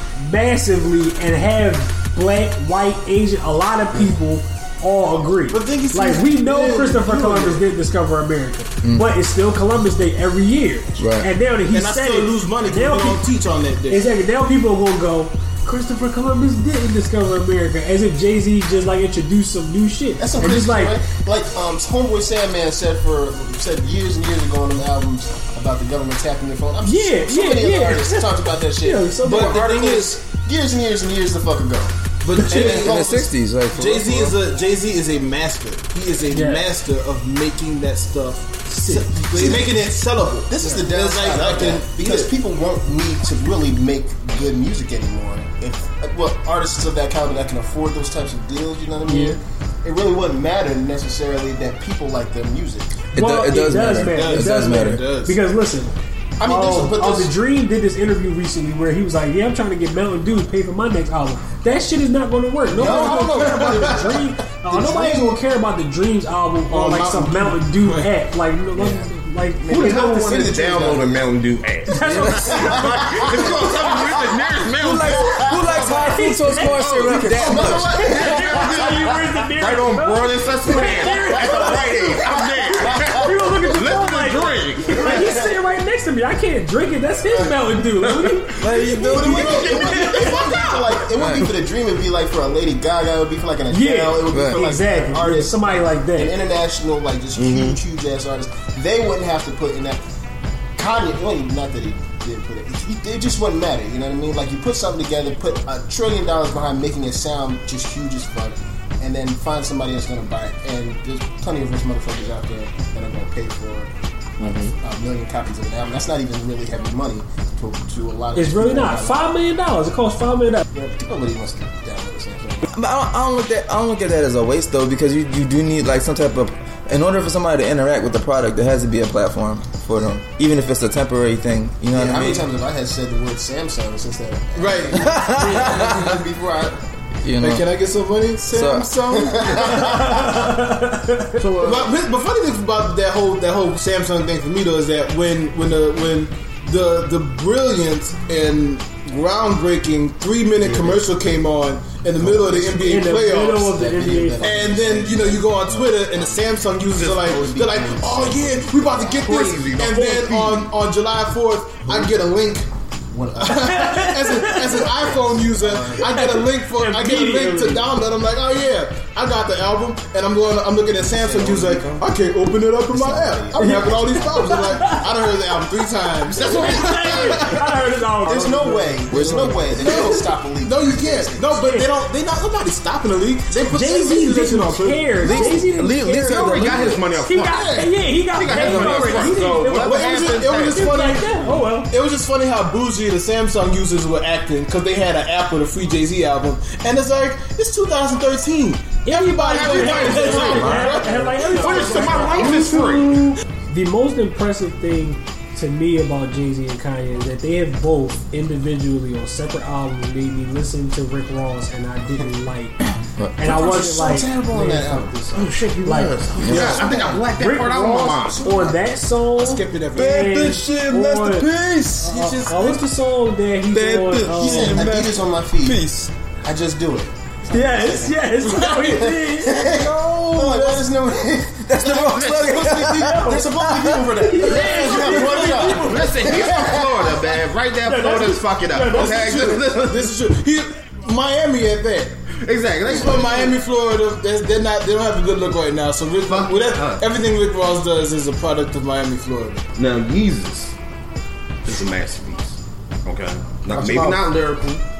massively and have black, white, Asian, a lot of people all agree. But then you see- like we know yeah, Christopher you- Columbus did discover America, Mm. but it's still Columbus Day every year. Right. And now that he and I still it, lose money because we don't pe- teach on that day. Exactly. Now people are gonna go. Christopher Columbus didn't discover America, as if Jay Z just like introduced some new shit. That's some and just like like like um Homeboy Sandman said for said years and years ago on them albums about the government tapping your phone. I'm Yeah, so yeah, many yeah. other artists talked about that shit. Yeah, so but many the thing artists- is, years and years and years the fuck ago. But in, in the '60s, like Jay Z is a Jay Z is a master. He is a Yeah. master of making that stuff. Se- He's making it sellable. This is the It's downside like, of that because people won't need to really make good music anymore. If well, artists of that caliber that can afford those types of deals, you know what I mean? It really wouldn't matter necessarily that people like their music. It, do- well, it does matter. It does matter. It does. Because listen, I mean, there's- um, but uh, the Dream did this interview recently where he was like, "Yeah, I'm trying to get Mountain Dew to pay for my next album." That shit is not going to work. Nobody's No, going to care about the Dream. Uh, nobody's going to care about the Dreams album or On like some Mountain Mountain Dew hat. Like, no, like, Who the hell no wanted to download a Mountain Dew app? That's what I'm saying. It's gonna tell me where's the nearest Who Mountain likes who likes high fructose corn syrup that much? Right on Broad and Susquehanna. At the right age. I'm there. Drink. like he's sitting right next to me. I can't drink it. That's his Mountain Dew. Like, what do you- Like, you know, it wouldn't, it wouldn't, it wouldn't be for like it wouldn't be for the dream. It'd be like for a Lady Gaga. It would be for like an Adele. Yeah, it would be for like exactly. artists, Somebody like that, an international, like just huge, mm-hmm. huge ass artist. They wouldn't have to put in that. Kanye, well, not that he did put it. It, it just wouldn't matter. You know what I mean? Like you put something together, put a trillion dollars behind making it sound just huge as fuck, and then find somebody that's gonna buy it. And there's plenty of rich motherfuckers out there that are gonna pay for. A uh, million copies of an album. That's not even really heavy money to, to a lot of It's really not five million dollars. It costs five million dollars. Yeah, nobody wants to download this thing. I don't, I don't look at I don't look at that as a waste though because you, you do need like some type of in order for somebody to interact with the product there has to be a platform for them even if it's a temporary thing you know Yeah, what how many times have I had said the word Samsung since that? Right. Before I, you know Hey, can I get some money? So- Samsung. So, uh, but, but funny thing about that whole that whole Samsung thing for me though is that when when the when the the brilliant and groundbreaking three minute commercial came on in the middle of the NBA In the playoffs. middle of the NBA. and then you know you go on Twitter and the Samsung users are like they're like oh yeah we about to get this and the then on on July fourth I get a link as, a, as an iPhone user, I get a link for I get a link to download. I'm like, oh yeah, I got the album, and I'm going. I'm looking at Samsung user like, I can't open it up in my app. I'm having all these problems. I'm like, I done heard the album three times. That's what I heard it all. there's no way. There's no way they don't stop a leak. No, you can't. No, but they don't. They not. Nobody's stopping the leak. They put Jay Z they put that shit didn't on care. Jay Z didn't Lee- Lee care. said he already got his money up He front. got, yeah, he got He got his money up front, so didn't- whatever But it was just, it was just It's funny. Oh well. It was just funny how bougie the Samsung users were acting because they had an app with a free Jay Z album, and it's like it's 2013. Everybody, Everybody's everybody, free, And like everybody- First my life is free. The most impressive thing to me about Jay Z and Kanye is that they have both individually on separate albums made me listen to Rick Ross, and I didn't like. And I wasn't so like terrible on that album. Oh shit, he Like, was. Yeah, I think I blacked that Rick part out of my Ross mind. on that song. skipped it every and day. Bad shit, on- Master Peace. Uh, uh, what's the song that he's Bad on? bitch. um, He said Adidas on my feet. Peace. I just do it. Yes, yes. No, he did. I'm like, there's no. That's the wrong slogan. There's supposed to be people for that. Yeah, Listen, he's from Florida, man. Right there, Florida's fucking up. Okay. This is true. He, Miami at that. Exactly. He's from Miami, Florida. They're, they're not. They don't have a good look right now. So Rick, well, that, everything Rick Ross does is a product of Miami, Florida. Now, Yeezus is a masterpiece. Okay, now maybe about- not lyrical,